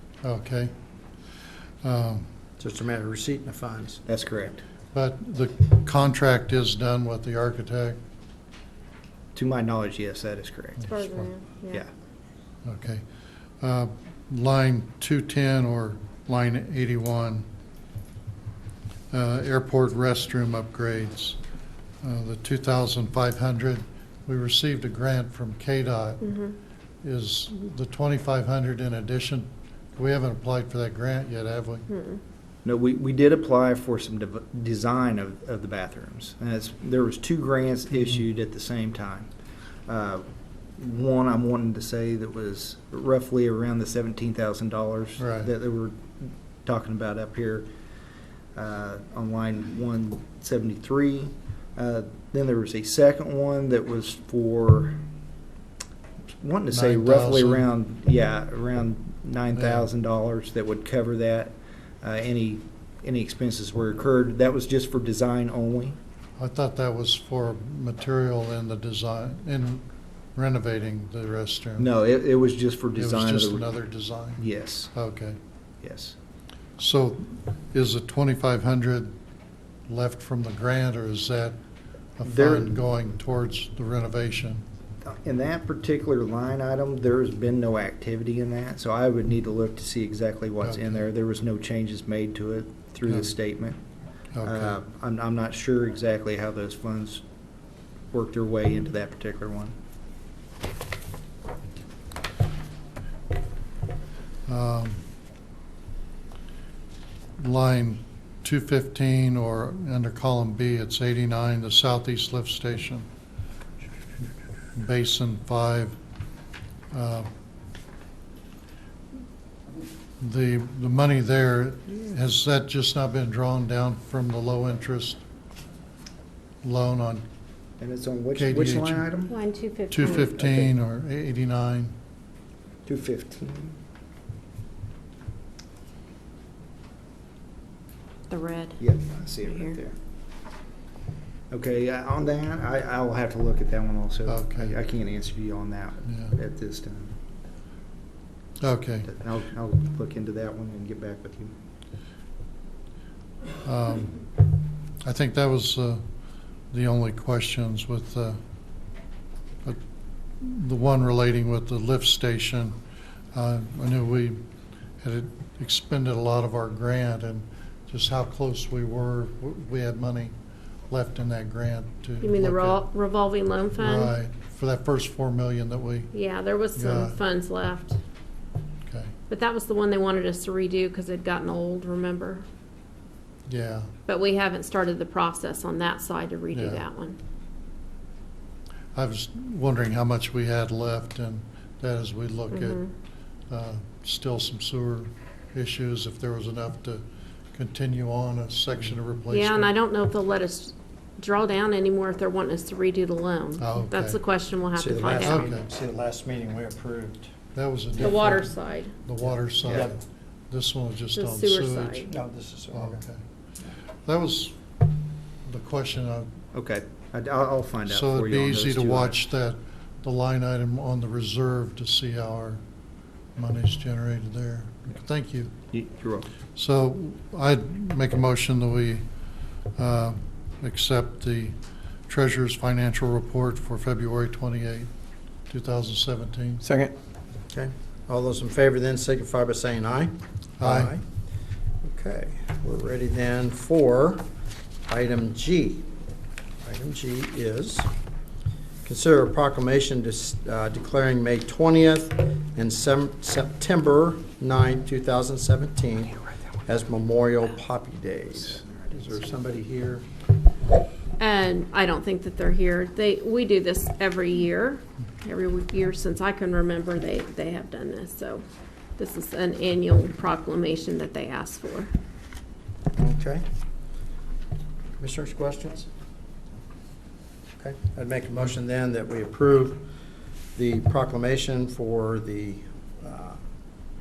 Okay. Um, Just a matter of receipt and the funds. That's correct. But the contract is done with the architect? To my knowledge, yes, that is correct. Program, Yeah. Okay. Uh, Line 210 or line 81, uh, airport restroom upgrades, uh, the 2,500. We received a grant from KDOT. Mhm. Is the 2,500 in addition? We haven't applied for that grant yet, have we? Mm-mm. No, we, we did apply for some dev- design of, of the bathrooms. And it's, there was two grants issued at the same time. Uh, One, I'm wanting to say that was roughly around the seventeen thousand dollars Right. that they were talking about up here uh, on line one seventy-three. Uh, Then there was a second one that was for, wanting to say roughly 9,000. around, yeah, around nine thousand dollars that would cover that. Uh, Any, any expenses were incurred, that was just for design only. I thought that was for material in the design, in renovating the restroom. No, it, it was just for It was design. of just the- another design? Yes, Okay. yes. So is the 2,500 left from the grant, or is that a There- fund going towards the renovation? In that particular line item, there's been no activity in that, so I would need to look to see exactly what's in Okay. there. There was no changes made to it through the Okay. statement. Uh, Okay, I'm, I'm not sure exactly how those funds worked their way into that particular one. Um, Line 215, or under column B, it's 89, the southeast lift station, basin 5. Uh, The, the money there, has that just not been drawn down from the low-interest loan on And it's on which, which KDH. line item? Line 215. 215 or 89? Two fifteen. The red. Yep, I see it right Right there. here. Okay, uh, on that, I, I will have to look at that one also. Okay. I I can't answer you on that Yeah. at this time. Okay. But I'll, I'll look into that one and get back with you. Um, I think that was uh, the only questions with, uh, but the one relating with the lift station. Uh, I knew we had expended a lot of our grant and just how close we were, W- we had money left in that grant to. You mean the look at- revol- revolving loan fund? Right, for that first four million that we, Yeah, there was some Yeah. funds left, okay, but that was the one they wanted us to redo because it'd gotten old, remember? yeah. But we haven't started the process on that side to redo Yeah. that one. I was wondering how much we had left and that as we look at Mhm. uh, still some sewer issues, if there was enough to continue on a section of replacement. Yeah, and I don't know if they'll let us draw down anymore if they're wanting us to redo the loan. Oh, okay. That's the question we'll have See to the find last out. Okay. meeting- See, the last meeting we approved. That was a The different. water side, The water side. Yep. This one was just the on sewer sewage. side. No, this is, Okay. That was the question. I- Okay, I, will I'll find out So for it'd you be on those easy to two watch that, the line item on the reserve to see how our money's generated there. Thank you. items. You- You're welcome. So I'd make a motion that we uh, accept the treasurer's financial report for February 28, 2017. Second. Okay. All those in favor then signify by saying aye. Aye. Okay, we're ready then for item G. Item G is consider a proclamation dis- uh, declaring May 20th and Sem- September 9, 2017 as Memorial Poppy Days. Is there somebody here? And I don't think that they're here. They, we do this every year, every year since I can remember, they, they have done this. So this is an annual proclamation that they ask for. Okay. Commissioners, questions? Okay, I'd make a motion then that we approve the proclamation for the uh,